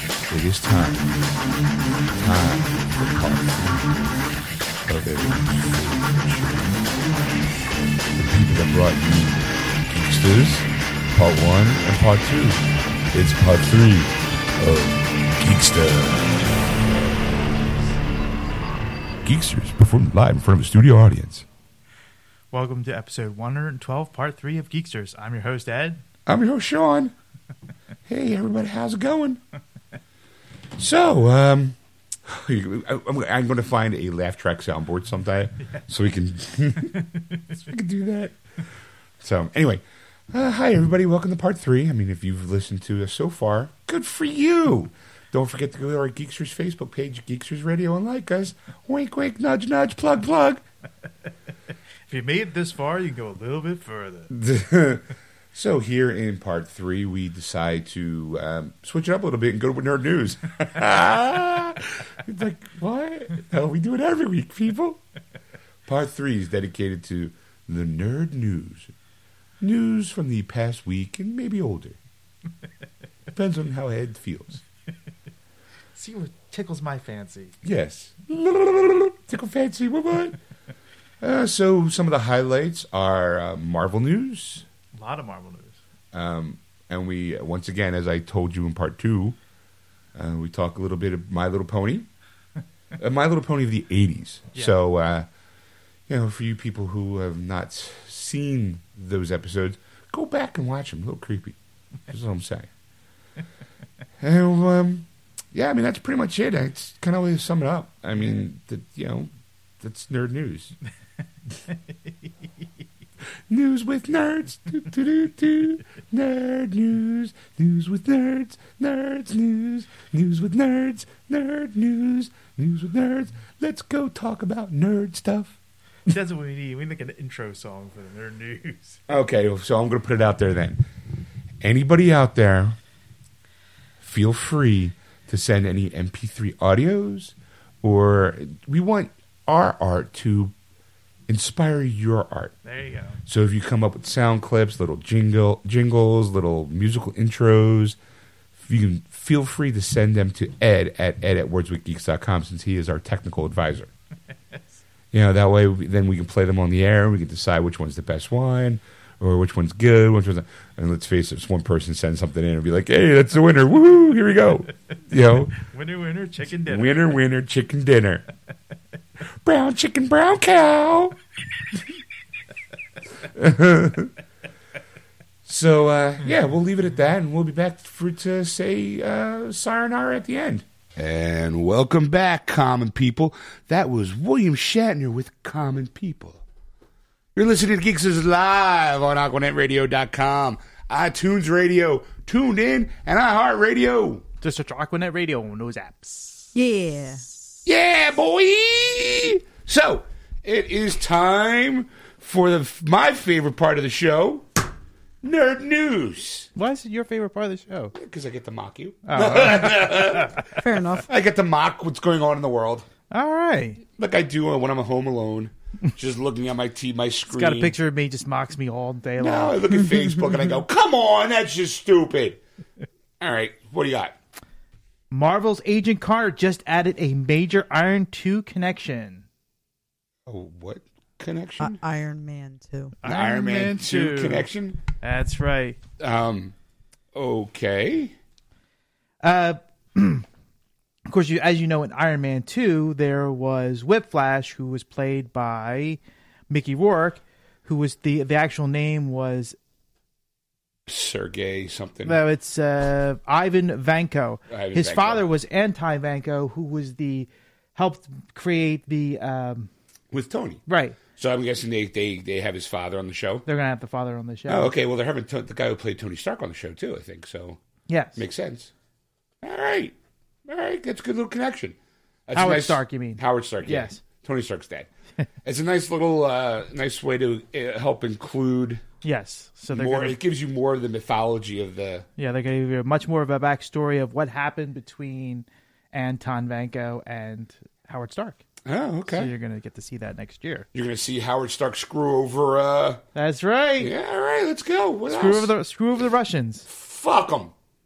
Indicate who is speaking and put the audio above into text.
Speaker 1: it is time. Time for part two of everything. The people that brought you Geeksters, part one and part two. It's part three of Geeksters. Geeksters performed live in front of a studio audience.
Speaker 2: Welcome to episode 112, part three of Geeksters. I'm your host, Ed.
Speaker 1: I'm your host, Sean. hey, everybody, how's it going? So, um, I'm, I'm going to find a laugh track soundboard someday yeah. so we can so we can do that. So, anyway, uh, hi everybody, welcome to part three. I mean, if you've listened to us so far, good for you. Don't forget to go to our Geeksters Facebook page, Geeksters Radio, and like us. Wink, wink, nudge, nudge, plug, plug.
Speaker 2: if you made it this far, you can go a little bit further.
Speaker 1: So here in part three, we decide to um, switch it up a little bit and go to nerd news. it's like what? Hell, we do it every week, people. Part three is dedicated to the nerd news, news from the past week and maybe older. Depends on how Ed feels.
Speaker 2: See what tickles my fancy.
Speaker 1: Yes, tickle fancy. What? what? Uh, so some of the highlights are uh, Marvel news.
Speaker 2: A lot of Marvel news.
Speaker 1: Um, and we once again, as I told you in part two, uh, we talk a little bit of My Little Pony, uh, My Little Pony of the '80s. Yeah. So, uh, you know, for you people who have not seen those episodes, go back and watch them. A little creepy. That's what I'm saying. and um, yeah, I mean that's pretty much it. It's kind of way to sum it up. I mean, the, you know, that's nerd news. News with nerds. Do, do, do, do. Nerd news. News with nerds. Nerds news. News with nerds. Nerd news. News with nerds. Let's go talk about nerd stuff.
Speaker 2: That's what we need. We need like an intro song for the nerd news.
Speaker 1: Okay, so I'm going to put it out there then. Anybody out there, feel free to send any MP3 audios, or we want our art to inspire your art.
Speaker 2: There you go.
Speaker 1: So if you come up with sound clips, little jingle jingles, little musical intros, you can feel free to send them to Ed at ed at wordswithgeeks.com since he is our technical advisor. yes. You know, that way we, then we can play them on the air. We can decide which one's the best one or which one's good, which one's not. And let's face it, if one person sends something in and be like, hey, that's the winner. Woohoo, here we go. You know?
Speaker 2: winner, winner, chicken dinner.
Speaker 1: Winner, winner, chicken dinner. brown chicken, brown cow. so uh, yeah, we'll leave it at that, and we'll be back for to say uh, sayonara at the end. And welcome back, common people. That was William Shatner with Common People. You're listening to Geeks is live on AquanetRadio.com, iTunes Radio, tuned in, and iHeartRadio.
Speaker 2: Just search Aquanet Radio on those apps.
Speaker 3: Yeah.
Speaker 1: Yeah, boy. So it is time for the my favorite part of the show, nerd news.
Speaker 2: Why is it your favorite part of the show?
Speaker 1: Because I get to mock you.
Speaker 3: Oh. Fair enough.
Speaker 1: I get to mock what's going on in the world.
Speaker 2: All right.
Speaker 1: Like I do when I'm home alone, just looking at my t- my screen.
Speaker 2: It's got a picture of me, just mocks me all day long.
Speaker 1: No, I look at Facebook and I go, "Come on, that's just stupid." All right, what do you got?
Speaker 2: Marvel's Agent Carter just added a major Iron 2 connection.
Speaker 1: Oh, what connection?
Speaker 3: Uh, Iron Man 2.
Speaker 2: Uh,
Speaker 1: Iron, Iron Man, Man 2. 2. connection?
Speaker 2: That's right.
Speaker 1: Um okay.
Speaker 2: Uh of course you as you know in Iron Man 2 there was Whip Flash, who was played by Mickey Rourke who was the the actual name was
Speaker 1: Sergey something.
Speaker 2: No, it's uh, Ivan Vanko. Ivan His Vanko. father was anti Vanko, who was the helped create the um,
Speaker 1: with Tony.
Speaker 2: Right.
Speaker 1: So I'm guessing they, they they have his father on the show.
Speaker 2: They're gonna have the father on the show.
Speaker 1: Oh, okay. Well, they're having to- the guy who played Tony Stark on the show too. I think so.
Speaker 2: Yes,
Speaker 1: makes sense. All right, all right. That's a good little connection. That's
Speaker 2: Howard
Speaker 1: nice,
Speaker 2: Stark, you mean?
Speaker 1: Howard Stark. Yeah. Yes. Tony Stark's dad. it's a nice little uh, nice way to uh, help include.
Speaker 2: Yes,
Speaker 1: so more. Gonna, it gives you more of the mythology of the.
Speaker 2: Yeah, they're going to give you much more of a backstory of what happened between Anton Vanko and Howard Stark.
Speaker 1: Oh, okay.
Speaker 2: So you're going to get to see that next year.
Speaker 1: You're going to see Howard Stark screw over. Uh...
Speaker 2: That's right.
Speaker 1: Yeah, all right. Let's go. What
Speaker 2: screw
Speaker 1: else?
Speaker 2: over the screw over the Russians.
Speaker 1: Fuck them.